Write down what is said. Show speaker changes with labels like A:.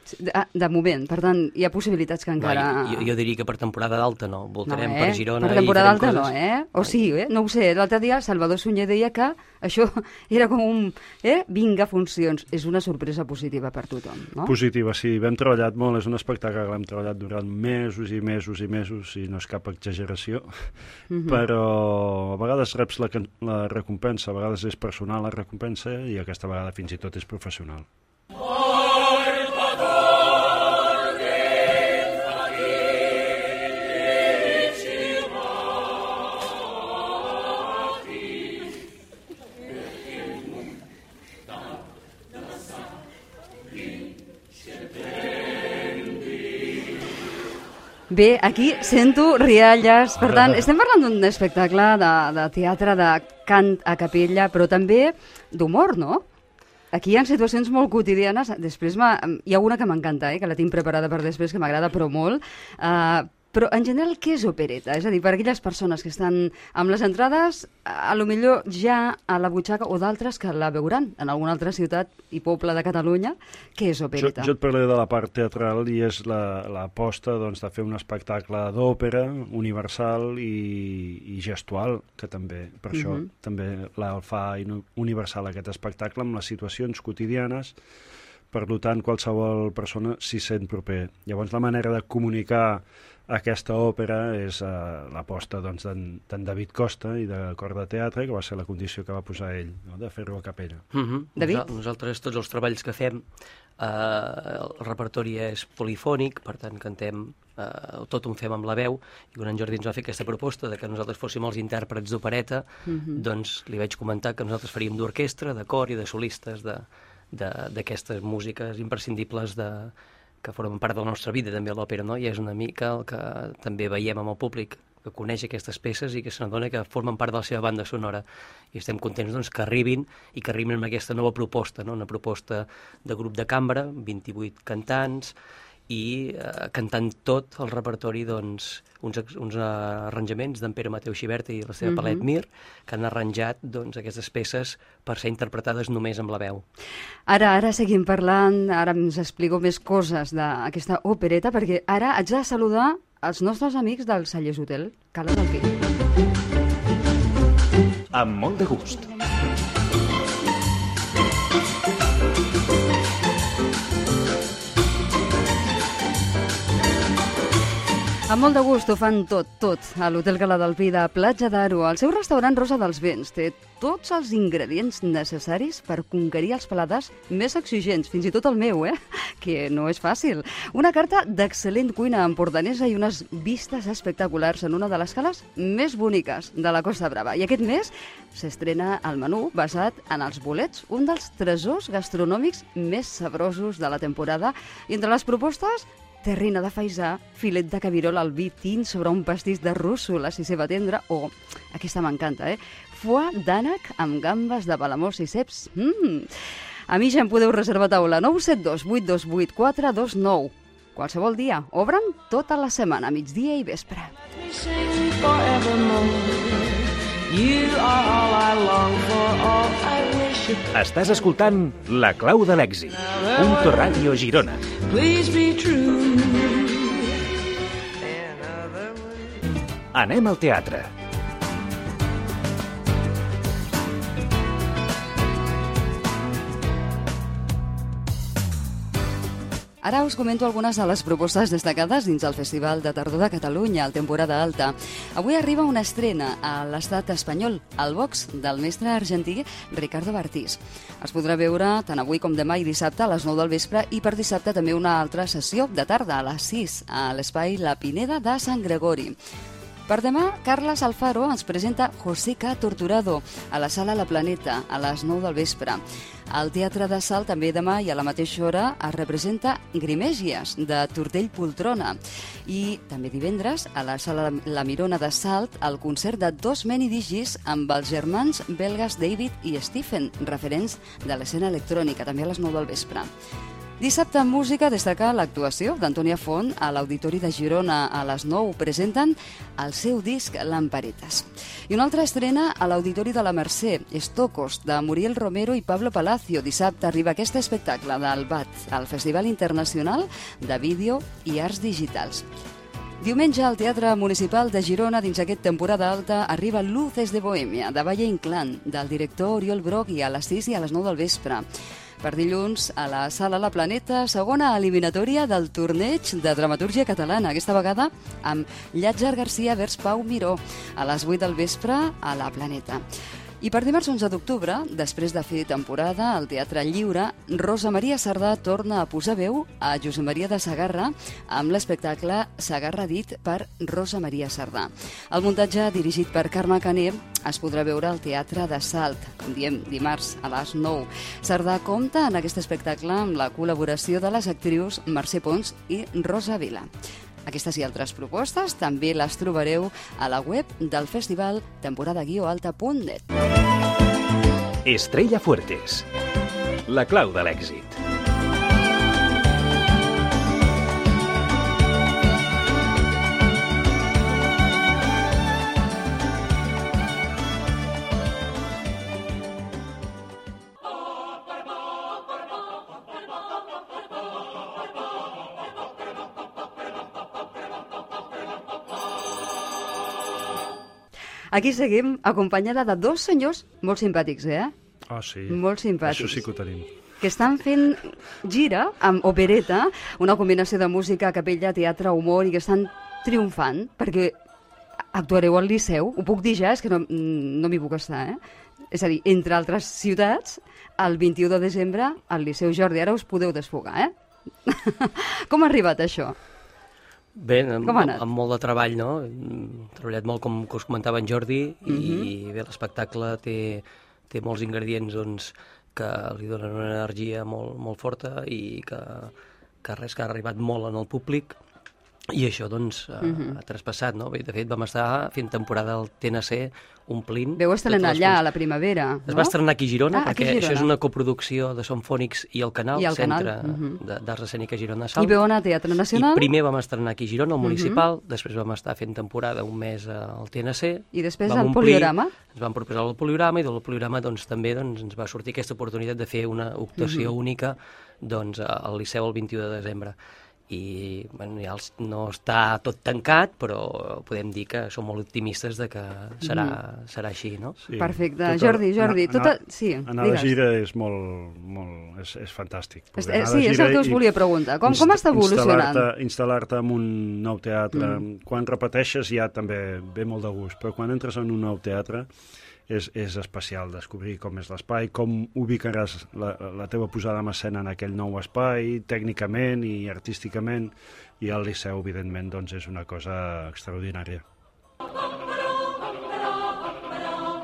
A: De, ah, de moment, per tant, hi ha possibilitats que encara...
B: No, jo, jo diria que per temporada d'alta no. Voltarem
A: no, eh?
B: per Girona
A: per temporada
B: i
A: alta
B: farem
A: no,
B: coses.
A: eh? O sí, eh? No ho sé, l'altre dia Salvador Sunyer deia que això era com un... Eh? Vinga, funcions. És una sorpresa positiva per tothom, no?
C: Positiva, sí. Hem treballat molt, és un espectacle que l'hem treballat durant mesos i mesos i mesos, i no és cap exageració,
A: Mhm.
C: però a vegades reps la, la recompensa, a vegades és personal la recompensa, i aquesta vegada fins i tot és professional.
A: Bé, aquí sento rialles. Per tant, estem parlant d'un espectacle de, de teatre, de cant a capella, però també d'humor, no? Aquí hi ha situacions molt quotidianes. Després hi ha una que m'encanta, eh, que la tinc preparada per després, que m'agrada però molt. Uh, però, en general, què és opereta? És a dir, per aquelles persones que estan amb les entrades, a lo millor ja a la butxaca, o d'altres que la veuran en alguna altra ciutat i poble de Catalunya, què és
C: Jo,
A: opereta?
C: jo et parlaré de la part teatral i és la- l'aposta doncs, de fer un espectacle d'òpera universal i, i gestual, que també, per això
A: Mhm.
C: també la fa universal aquest espectacle amb les situacions quotidianes, per tant qualsevol persona s'hi sent proper. Llavors la manera de comunicar aquesta òpera és uh, l'aposta doncs, d'en d'en David Costa i de Cor de Teatre, que va ser la condició que va posar ell, no? de fer-ho a capella.
B: Uh -huh.
A: David?
B: Nosaltres, tots els treballs que fem, eh, el repertori és polifònic, per tant, cantem, eh, tot ho fem amb la veu, i quan en Jordi ens va fer aquesta proposta de que nosaltres fóssim els intèrprets d'opereta,
A: Mhm.
B: doncs li vaig comentar que nosaltres faríem d'orquestra, de cor i de solistes de- de- d'aquestes músiques imprescindibles de, que formen part de la nostra vida, també l'òpera, no? I és una mica el que també veiem amb el públic, que coneix aquestes peces i que se n'adona que formen part de la seva banda sonora. I estem contents doncs, que arribin i que arribin amb aquesta nova proposta, no? una proposta de grup de cambra, 28 cantants, i eh, cantant tot el repertori doncs, uns, uns arranjaments d'en Pere Mateu Xiberta i la seva
A: Mhm.
B: Palet Mir, que han arranjat doncs, aquestes peces per ser interpretades només amb la veu.
A: Ara, ara seguim parlant, ara ens explico més coses d'aquesta opereta, perquè ara haig de saludar els nostres amics del Sallés Hotel, Cala del Pi.
D: Amb molt de gust.
A: Amb molt de gust ho fan tot, tot, a l'Hotel Gala del Pi de Platja d'Aro. El seu restaurant Rosa dels Vents té tots els ingredients necessaris per conquerir els paladars més exigents, fins i tot el meu, eh? Que no és fàcil. Una carta d'excel·lent cuina empordanesa i unes vistes espectaculars en una de les cales més boniques de la Costa Brava. I aquest mes s'estrena el menú basat en els bolets, un dels tresors gastronòmics més sabrosos de la temporada. I entre les propostes, terrina de faisà, filet de cabirol al vi tint sobre un pastís de rússoles i ceba tendra, o, aquesta m'encanta, eh? Foie d'ànec amb gambes de palamós i ceps. Mm. A mi ja em podeu reservar taula 972 828 429. Qualsevol dia. Obren tota la setmana, migdia i vespre.
E: You are all I long for, all I wish.
D: Estàs escoltant La clau de l'èxit. Punto Ràdio Girona. Anem al teatre.
A: Ara us comento algunes de les propostes destacades dins el Festival de Tardor de Catalunya, el temporada alta. Avui arriba una estrena a l'estat espanyol, el box del mestre argentí Ricardo Bartís. Es podrà veure tant avui com demà i dissabte a les 9 del vespre i per dissabte també una altra sessió de tarda a les 6 a l'espai La Pineda de Sant Gregori. Per demà, Carles Alfaro ens presenta José K. Torturado a la sala La Planeta a les 9 del vespre. Al Teatre de Salt també demà i a la mateixa hora es representa Grimègies de Tortell Poltrona. I també divendres a la sala La Mirona de Salt el concert de dos menidigis amb els germans belgues David i Stephen, referents de l'escena electrònica, també a les 9 del vespre. Dissabte en música destaca l'actuació d'Antònia Font a l'Auditori de Girona a les 9. Presenten el seu disc Lamparetes. I una altra estrena a l'Auditori de la Mercè, Estocos, de Muriel Romero i Pablo Palacio. Dissabte arriba aquest espectacle del BAT, el Festival Internacional de Vídeo i Arts Digitals. Diumenge al Teatre Municipal de Girona, dins aquest temporada alta, arriba Luces de Bohèmia, de Valle Inclán, del director Oriol Brogui, a les 6 i a les 9 del vespre. Per dilluns, a la Sala La Planeta, segona eliminatòria del torneig de dramatúrgia catalana, aquesta vegada amb Llàtzer Garcia vers Pau Miró, a les 8 del vespre a La Planeta. I per dimarts 11 d'octubre, després de fer temporada al Teatre Lliure, Rosa Maria Sardà torna a posar veu a Josep Maria de Sagarra amb l'espectacle Sagarra dit per Rosa Maria Sardà. El muntatge, dirigit per Carme Caner, es podrà veure al Teatre de Salt, com diem, dimarts a les 9. Sardà compta en aquest espectacle amb la col·laboració de les actrius Mercè Pons i Rosa Vila. Aquestes i altres propostes també les trobareu a la web del festival temporada-alta.net.
D: Estrella Fuertes. La clau de l'èxit.
A: Aquí seguim acompanyada de dos senyors molt simpàtics, eh?
C: Ah, sí.
A: Molt simpàtics.
C: Això sí que ho tenim.
A: que estan fent gira amb opereta, una combinació de música, capella, teatre, humor, i que estan triomfant, perquè actuareu al Liceu, ho puc dir ja, és que no, no m'hi puc estar, eh? És a dir, entre altres ciutats, el 21 de desembre al Liceu Jordi, ara us podeu desfogar, eh? Com ha arribat això?
B: Bé, amb,
A: Com
B: amb molt de treball, no? Hem treballat molt, com que us comentava en Jordi, i
A: Mhm.
B: bé, l'espectacle té, té molts ingredients doncs, que li donen una energia molt, molt forta i que, que res, que ha arribat molt en el públic i això doncs ha,
A: Mhm.
B: ha traspassat, no? Bé, de fet vam estar fent temporada al TNC omplint...
A: Veu estrenar
B: les
A: allà a la primavera, no?
B: Es va estrenar aquí a Girona,
A: Ah, aquí a
B: perquè això és
A: Girona.
B: una coproducció de Sonfònics i el Canal,
A: I el Canal,
B: Centre
A: mhm.
B: de- d'Arts Escèniques Girona
A: I
B: Salt.
A: veu anar a Teatre Nacional
B: I primer vam estrenar aquí a Girona, al
A: Mhm.
B: municipal, després vam estar fent temporada un mes al TNC.
A: i després al Poliorama.
B: Ens vam proposar el poliorama i del poliorama doncs, també doncs, ens va sortir aquesta oportunitat de fer una actuació
A: Mhm.
B: única doncs, al Liceu el 21 de desembre. I bueno, ja els, no està tot tancat, però podem dir que som molt optimistes de que serà, serà així, no?
C: Sí.
A: Perfecte.
C: Tot el-
A: Jordi, Jordi,
C: anar-
A: tota- sí,
C: Anar
A: digues.
C: de gira és molt... molt és, és fantàstic. Poder
A: eh, sí, és el que us volia preguntar. Com- com està evolucionant?
C: instal·lar-te- Instal·lar-te en un nou teatre. Mm. Quan repeteixes ja també ve molt de gust, però quan entres en un nou teatre és, és especial descobrir com és l'espai, com ubicaràs la, la teva posada en escena en aquell nou espai, tècnicament i artísticament, i el Liceu, evidentment, doncs és una cosa extraordinària.